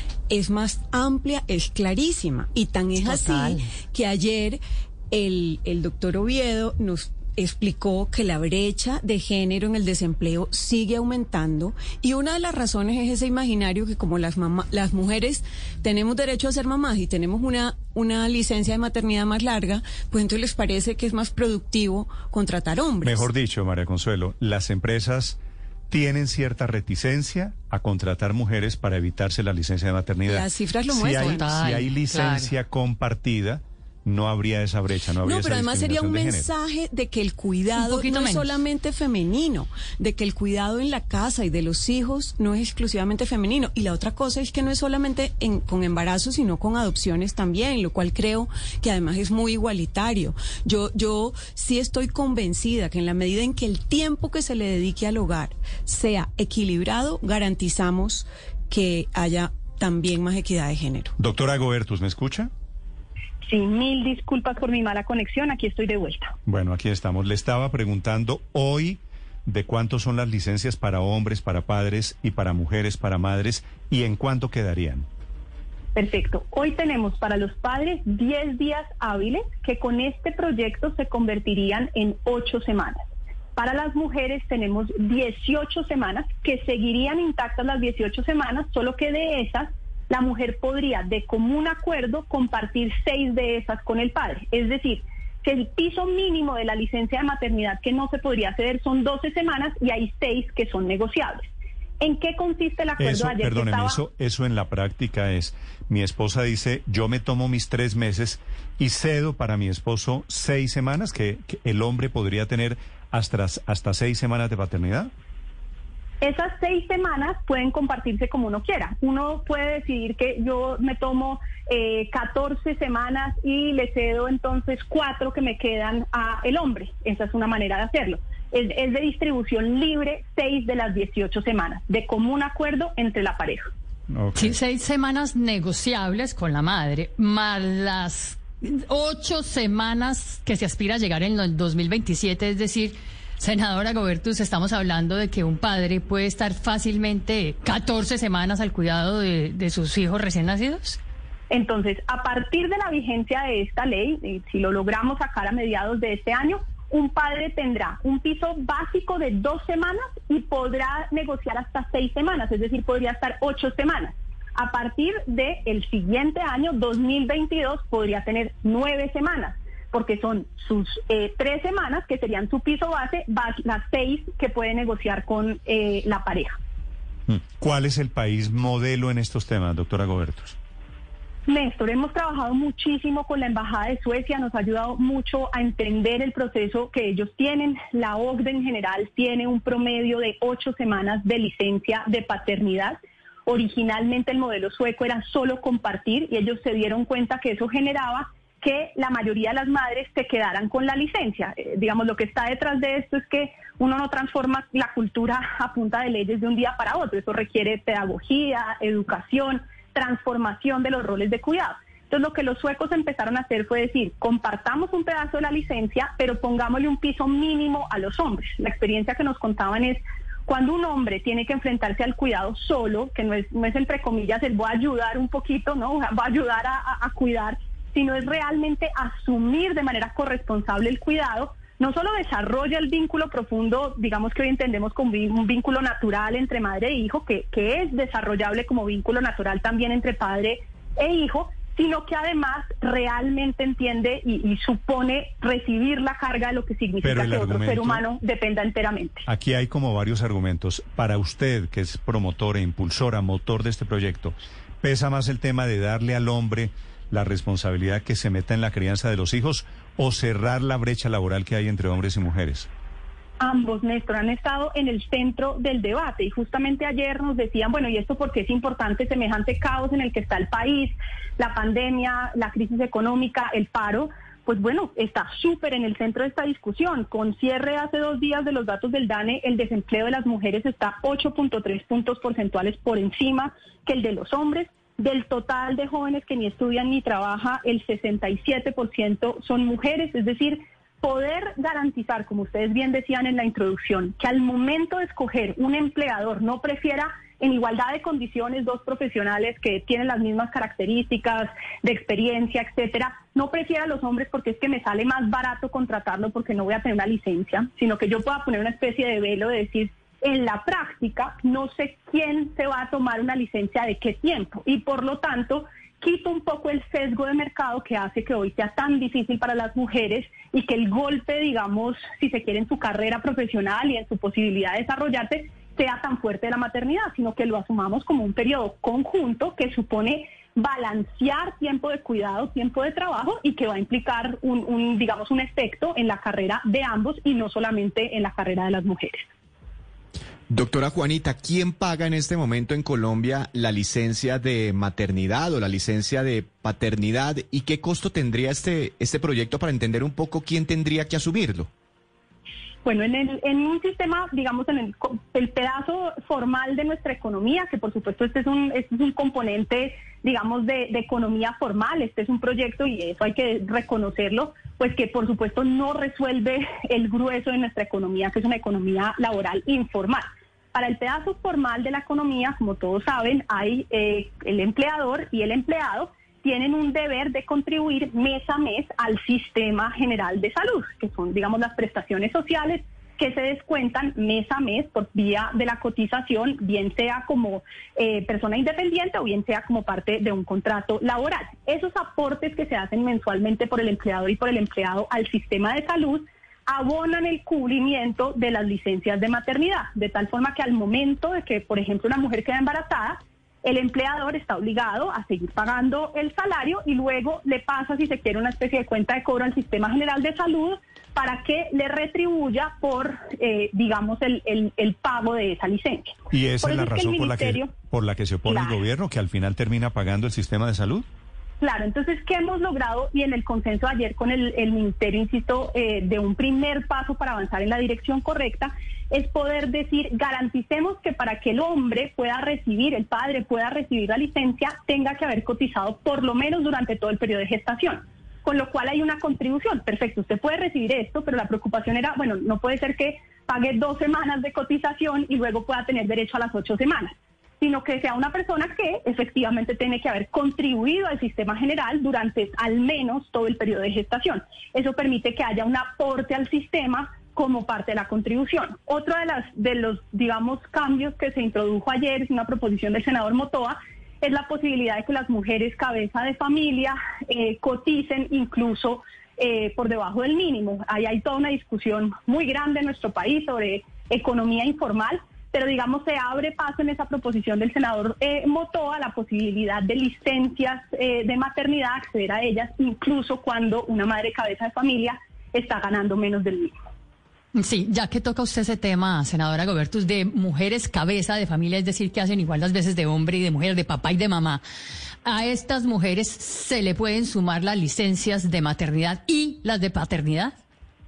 es más amplia es clarísima. Y tan es así que ayer el, el doctor Oviedo nos explicó que la brecha de género en el desempleo sigue aumentando y una de las razones es ese imaginario que como las mamá, las mujeres tenemos derecho a ser mamás y tenemos una una licencia de maternidad más larga, pues entonces les parece que es más productivo contratar hombres. Mejor dicho, María Consuelo, las empresas tienen cierta reticencia a contratar mujeres para evitarse la licencia de maternidad. Las cifras lo si muestran. Hay, si hay licencia compartida, no habría esa brecha, no habría No, esa pero además sería un de mensaje de que el cuidado no es solamente femenino, de que el cuidado en la casa y de los hijos no es exclusivamente femenino. Y la otra cosa es que no es solamente en- con embarazos, sino con adopciones también, lo cual creo que además es muy igualitario. Yo, yo sí estoy convencida que en la medida en que el tiempo que se le dedique al hogar sea equilibrado, garantizamos que haya también más equidad de género. Doctora Gobertus, ¿me escucha? Sí, mil disculpas por mi mala conexión. Aquí estoy de vuelta. Bueno, aquí estamos. Le estaba preguntando hoy de cuánto son las licencias para hombres, para padres y para mujeres, para madres y en cuánto quedarían. Perfecto. Hoy tenemos para los padres 10 días hábiles que con este proyecto se convertirían en 8 semanas. Para las mujeres tenemos 18 semanas que seguirían intactas las 18 semanas, solo que de esas la mujer podría de común acuerdo compartir 6 de esas con el padre. Es decir, que el piso mínimo de la licencia de maternidad que no se podría ceder son 12 semanas y hay 6 que son negociables. ¿En qué consiste el acuerdo eso, ayer? Perdóneme, estaba... eso, eso en la práctica es, mi esposa dice, yo me tomo mis tres meses y cedo para mi esposo seis semanas, que, que el hombre podría tener hasta, hasta seis semanas de paternidad. Esas seis semanas pueden compartirse como uno quiera. Uno puede decidir que yo me tomo eh, 14 semanas y le cedo entonces cuatro que me quedan a el hombre. Esa es una manera de hacerlo. Es, es de distribución libre seis de las 18 semanas, de común acuerdo entre la pareja. Sí, seis semanas negociables con la madre, más las ocho semanas que se aspira a llegar en el 2027, es decir, senadora Gobertus, estamos hablando de que un padre puede estar fácilmente 14 semanas al cuidado de, de sus hijos recién nacidos. Entonces, a partir de la vigencia de esta ley, si lo logramos sacar a mediados de este año, un padre tendrá un piso básico de dos semanas y podrá negociar hasta seis semanas, es decir, podría estar ocho semanas. A partir del el siguiente año, 2022, podría tener nueve semanas, porque son sus eh, tres semanas, que serían su piso base, más las seis que puede negociar con eh, la pareja. ¿Cuál es el país modelo en estos temas, doctora Gobertos? Néstor, hemos trabajado muchísimo con la Embajada de Suecia, nos ha ayudado mucho a entender el proceso que ellos tienen. La OCDE en general tiene un promedio de ocho semanas de licencia de paternidad. Originalmente el modelo sueco era solo compartir y ellos se dieron cuenta que eso generaba que la mayoría de las madres se quedaran con la licencia. Eh, digamos, lo que está detrás de esto es que uno no transforma la cultura a punta de leyes de un día para otro. Eso requiere pedagogía, educación transformación de los roles de cuidado. Entonces lo que los suecos empezaron a hacer fue decir, compartamos un pedazo de la licencia, pero pongámosle un piso mínimo a los hombres. La experiencia que nos contaban es cuando un hombre tiene que enfrentarse al cuidado solo, que no es, no es entre comillas, él va a ayudar un poquito, ¿no? Va a ayudar a, a, a cuidar, sino es realmente asumir de manera corresponsable el cuidado, no solo desarrolla el vínculo profundo, digamos que hoy entendemos como un vínculo natural entre madre e hijo, que, que es desarrollable como vínculo natural también entre padre e hijo, sino que además realmente entiende y, y, supone recibir la carga de lo que significa que otro ser humano dependa enteramente. Aquí hay como varios argumentos. Para usted, que es promotora, impulsora, motor de este proyecto, ¿pesa más el tema de darle al hombre la responsabilidad que se meta en la crianza de los hijos o cerrar la brecha laboral que hay entre hombres y mujeres? Ambos, Néstor, han estado en el centro del debate y justamente ayer nos decían, bueno, ¿y esto por qué es importante semejante caos en el que está el país, la pandemia, la crisis económica, el paro? Pues bueno, está súper en el centro de esta discusión. Con cierre hace dos días de los datos del DANE, el desempleo de las mujeres está 8.3 puntos porcentuales por encima que el de los hombres del total de jóvenes que ni estudian ni trabajan, el 67% son mujeres, es decir, poder garantizar, como ustedes bien decían en la introducción, que al momento de escoger un empleador no prefiera en igualdad de condiciones dos profesionales que tienen las mismas características de experiencia, etcétera, no prefiera a los hombres porque es que me sale más barato contratarlo porque no voy a tener una licencia, sino que yo pueda poner una especie de velo de decir en la práctica no sé quién se va a tomar una licencia de qué tiempo y por lo tanto quita un poco el sesgo de mercado que hace que hoy sea tan difícil para las mujeres y que el golpe, digamos, si se quiere en su carrera profesional y en su posibilidad de desarrollarse, sea tan fuerte de la maternidad, sino que lo asumamos como un periodo conjunto que supone balancear tiempo de cuidado, tiempo de trabajo y que va a implicar un, un digamos, un efecto en la carrera de ambos y no solamente en la carrera de las mujeres. Doctora Juanita, ¿quién paga en este momento en Colombia la licencia de maternidad o la licencia de paternidad y qué costo tendría este, este proyecto para entender un poco quién tendría que asumirlo? Bueno, en, el, en un sistema, digamos, en el, el, pedazo formal de nuestra economía, que por supuesto este es un, este es un componente, digamos, de, de, economía formal, este es un proyecto y eso hay que reconocerlo, pues que por supuesto no resuelve el grueso de nuestra economía, que es una economía laboral informal. Para el pedazo formal de la economía, como todos saben, hay eh, el empleador y el empleado tienen un deber de contribuir mes a mes al sistema general de salud, que son, digamos, las prestaciones sociales que se descuentan mes a mes por vía de la cotización, bien sea como eh, persona independiente o bien sea como parte de un contrato laboral. Esos aportes que se hacen mensualmente por el empleador y por el empleado al sistema de salud abonan el cubrimiento de las licencias de maternidad, de tal forma que al momento de que, por ejemplo, una mujer queda embarazada, el empleador está obligado a seguir pagando el salario y luego le pasa, si se quiere, una especie de cuenta de cobro al Sistema General de Salud para que le retribuya por, eh, digamos, el, el, pago de esa licencia. ¿Y esa es la razón por, la que, por la que se opone el gobierno, que al final termina pagando el sistema de salud? Claro, entonces, ¿qué hemos logrado? Y en el consenso ayer con el, Ministerio, insisto, eh, de un primer paso para avanzar en la dirección correcta, es poder decir, garanticemos que para que el hombre pueda recibir, el padre pueda recibir la licencia, tenga que haber cotizado por lo menos durante todo el periodo de gestación. Con lo cual hay una contribución. Perfecto, usted puede recibir esto, pero la preocupación era, bueno, no puede ser que pague dos semanas de cotización y luego pueda tener derecho a las ocho semanas sino que sea una persona que efectivamente tiene que haber contribuido al sistema general durante al menos todo el periodo de gestación. Eso permite que haya un aporte al sistema como parte de la contribución. Otro de, las, de los, digamos, cambios que se introdujo ayer, es una proposición del senador Motoa, es la posibilidad de que las mujeres cabeza de familia eh, coticen incluso eh, por debajo del mínimo. Ahí hay toda una discusión muy grande en nuestro país sobre economía informal pero digamos se abre paso en esa proposición del senador eh, Motoa la posibilidad de licencias eh, de maternidad, acceder a ellas, incluso cuando una madre cabeza de familia está ganando menos del mismo. Sí, ya que toca usted ese tema, senadora Gobertus, de mujeres cabeza de familia, es decir, que hacen igual las veces de hombre y de mujer, de papá y de mamá, a estas mujeres se le pueden sumar las licencias de maternidad y las de paternidad.